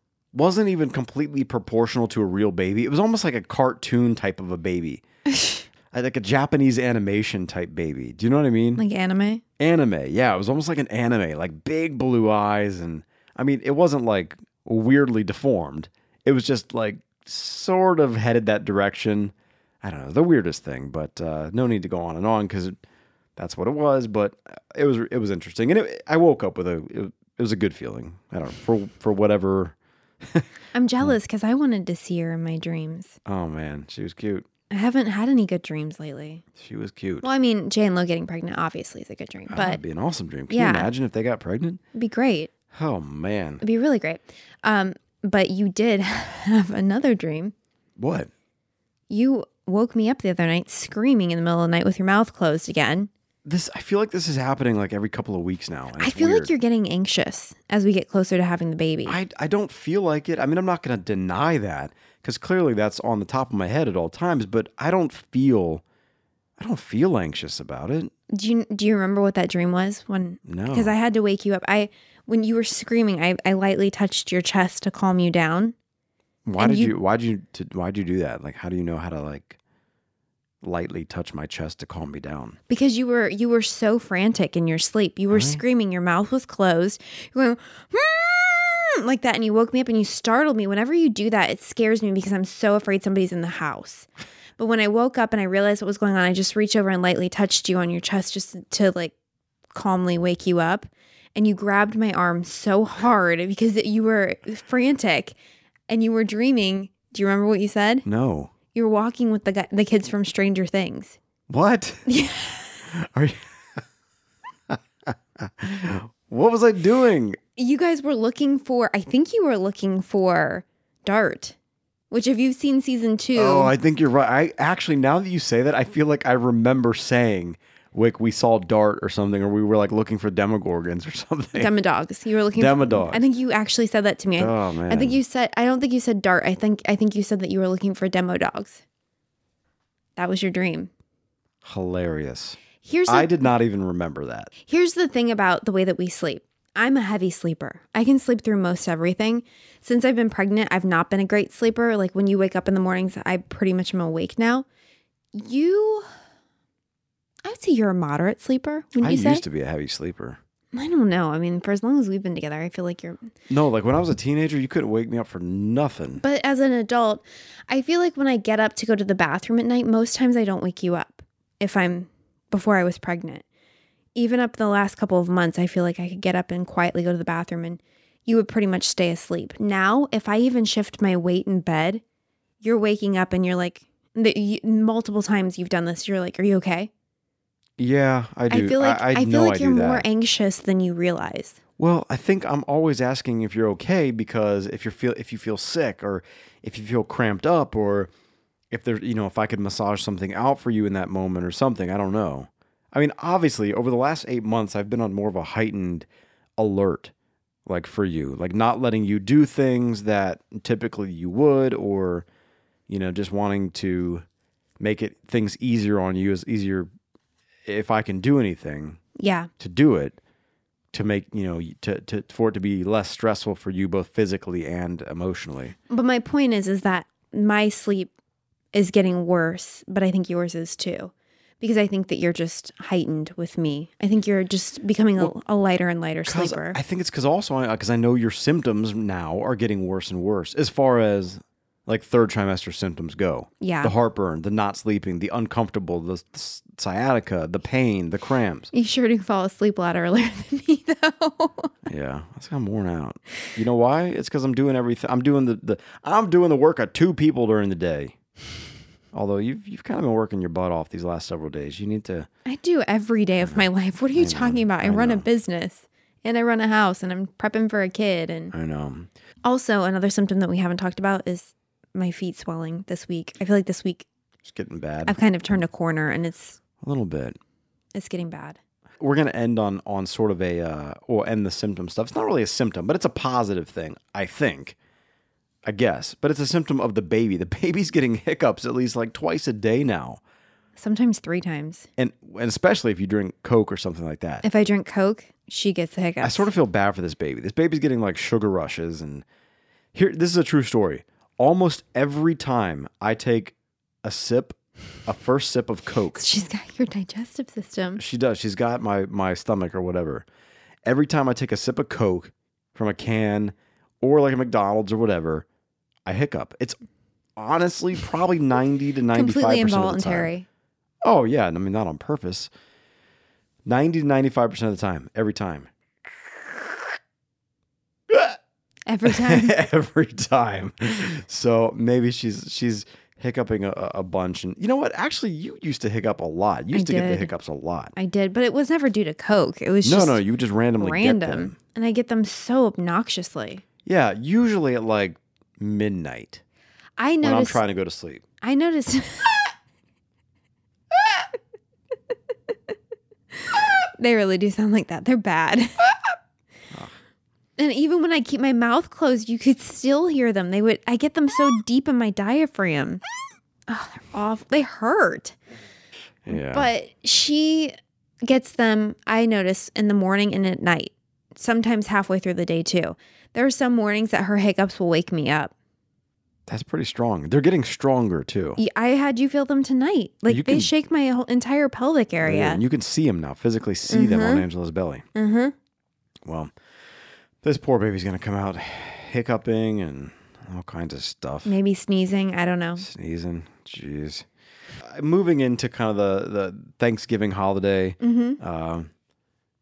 wasn't even completely proportional to a real baby. It was almost like a cartoon type of a baby, Uh, like a Japanese animation type baby. Do you know what I mean? Like anime. anime. Yeah, it was almost like an anime, like big blue eyes. And I mean, it wasn't like weirdly deformed, it was just like sort of headed that direction. I don't know, the weirdest thing, but uh, no need to go on and on because that's what it was. But uh, it was it was interesting, and it, I woke up with a it, it was a good feeling. I don't know for for whatever. I'm jealous because I wanted to see her in my dreams. Oh man, she was cute. I haven't had any good dreams lately. She was cute. Well, I mean, Jay and Lo getting pregnant obviously is a good dream, Oh, but that'd be an awesome dream. Can yeah. you imagine if they got pregnant? it'd be great. Oh man, It'd be really great. Um, but you did have another dream. what? You woke me up the other night screaming in the middle of the night with your mouth closed again. This I feel like this is happening like every couple of weeks now. and I it's feel weird. like you're getting anxious as we get closer to having the baby. I, I don't feel like it. I mean, I'm not going to deny that because clearly that's on the top of my head at all times. But I don't feel, I don't feel anxious about it. do you do you remember what that dream was when No, because I had to wake you up. I when you were screaming, I, I lightly touched your chest to calm you down. why and did you- you, why did you, t- why did you do that? Like, how do you know how to like lightly touch my chest to calm me down. because you were you were so frantic in your sleep. You were screaming. Your mouth was closed. You were going "Hmm," like that, and you woke me up and you startled me. Whenever you do that, it scares me because I'm so afraid somebody's in the house. But when I woke up and I realized what was going on, I just reached over and lightly touched you on your chest just to like calmly wake you up. And you grabbed my arm so hard because you were frantic and you were dreaming. Do you remember what you said? No. You were walking with the guy, the kids from Stranger Things. What? Are you What was I doing? you guys were looking for i think you were looking for dart which if you've seen season two, Oh, I think you're right. I actually now that you say that, I feel like I remember saying Wick, we saw Dart or something, or we were like looking for Demogorgons or something. demodogs you were looking Demodogs. for i think you actually said that to me I- oh man. I, think you said i don't think you said dart i think i think you said that you were looking for demo dogs that was your dream hilarious. here's the I did not even remember that. Here's the thing about the way that we sleep. I'm a heavy sleeper. I can sleep through most everything. Since I've been pregnant, I've not been a great sleeper. Like when you wake up in the mornings, I pretty much am awake now. You, I would say you're a moderate sleeper. Wouldn't I you used say? to be a heavy sleeper. I don't know. I mean, for as long as we've been together, I feel like you're. No, like when I was a teenager, you couldn't wake me up for nothing. But as an adult, I feel like when I get up to go to the bathroom at night, most times I don't wake you up if I'm before I was pregnant. Even up the last couple of months, I feel like I could get up and quietly go to the bathroom and you would pretty much stay asleep. Now, if I even shift my weight in bed, you're waking up and you're like, the, you, multiple times you've done this, you're like, are you okay? Yeah, I do. feel like I, I feel know like I do you're that. more anxious than you realize. Well, I think I'm always asking if you're okay because if you feel if you feel sick or if you feel cramped up or if there's you know if I could massage something out for you in that moment or something, I don't know. I mean, obviously, over the last 8 months I've been on more of a heightened alert like for you, like not letting you do things that typically you would or you know, just wanting to make it things easier on you is easier if I can do anything Yeah. to do it to make you know to, to for it to be less stressful for you both physically and emotionally But my point is, is that my sleep is getting worse, but I think yours is too, because I think that you're just heightened with me. I think you're just becoming a, a lighter and lighter because sleeper. i think it's because also because i know your symptoms now are getting worse and worse as far as like third trimester symptoms go yeah, the heartburn the not sleeping the uncomfortable the, s- sciatica the pain the cramps you sure do fall asleep a lot earlier than me, though. yeah that's i'm worn out you know why it's because i'm doing everything i'm doing the, the i'm doing the work of two people during the day although you've, you've kind of been working your butt off these last several days you need to I do every day of my life. What are you talking about? I, run a business and I run a house and I'm prepping for a kid. And i know also another symptom that we haven't talked about is my feet swelling this week. I feel like this week It's getting bad. I've kind of turned a corner and it's a little bit. it's getting bad. We're gonna end on on sort of a uh, or end the symptom stuff. It's not really a symptom, but it's a positive thing, I think. I guess, but it's a symptom of the baby. The baby's getting hiccups at least like twice a day now, Sometimes three times. and, and especially if you drink Coke or something like that. If I drink Coke, she gets the hiccups. I sort of feel bad for this baby. This baby's getting like sugar rushes and here this is a true story. Almost every time I take a sip, a first sip of Coke, She's got your digestive system. She does. She's got my my stomach or whatever. Every time I take a sip of Coke from a can or like a McDonald's or whatever, I hiccup. It's honestly probably ninety to ninety five Completely percent of the time. involuntary. Oh yeah, and I mean not on purpose. Ninety to ninety five percent of the time, every time, Every time. every time. So maybe she's she's hiccuping a, a bunch, and you know what? Actually, you used to hiccup a lot. You used to get the did. hiccups a lot. I did, but it was never due to Coke. It was No, just no, you just randomly get them. random. And I get them so obnoxiously. Yeah, usually at like midnight I when I'm noticed trying to go to sleep. I noticed They really do sound like that. They're bad. and even when I keep my mouth closed, you could still hear them. They would I get them so deep in my diaphragm. Oh, they're awful. They hurt. Yeah. But she gets them, I notice, in the morning and at night, sometimes halfway through the day, too. There are some mornings that her hiccups will wake me up. That's pretty strong. They're getting stronger too. Y- I had you feel them tonight. Like You they can- shake my whole entire pelvic area. And you can see them now, physically see them on Angela's belly. mm-hmm. Well, this poor baby's going to come out hiccuping and all kinds of stuff. Maybe sneezing. I don't know. Sneezing. Jeez. Uh, Moving into kind of the, the Thanksgiving holiday, Mm-hmm. um,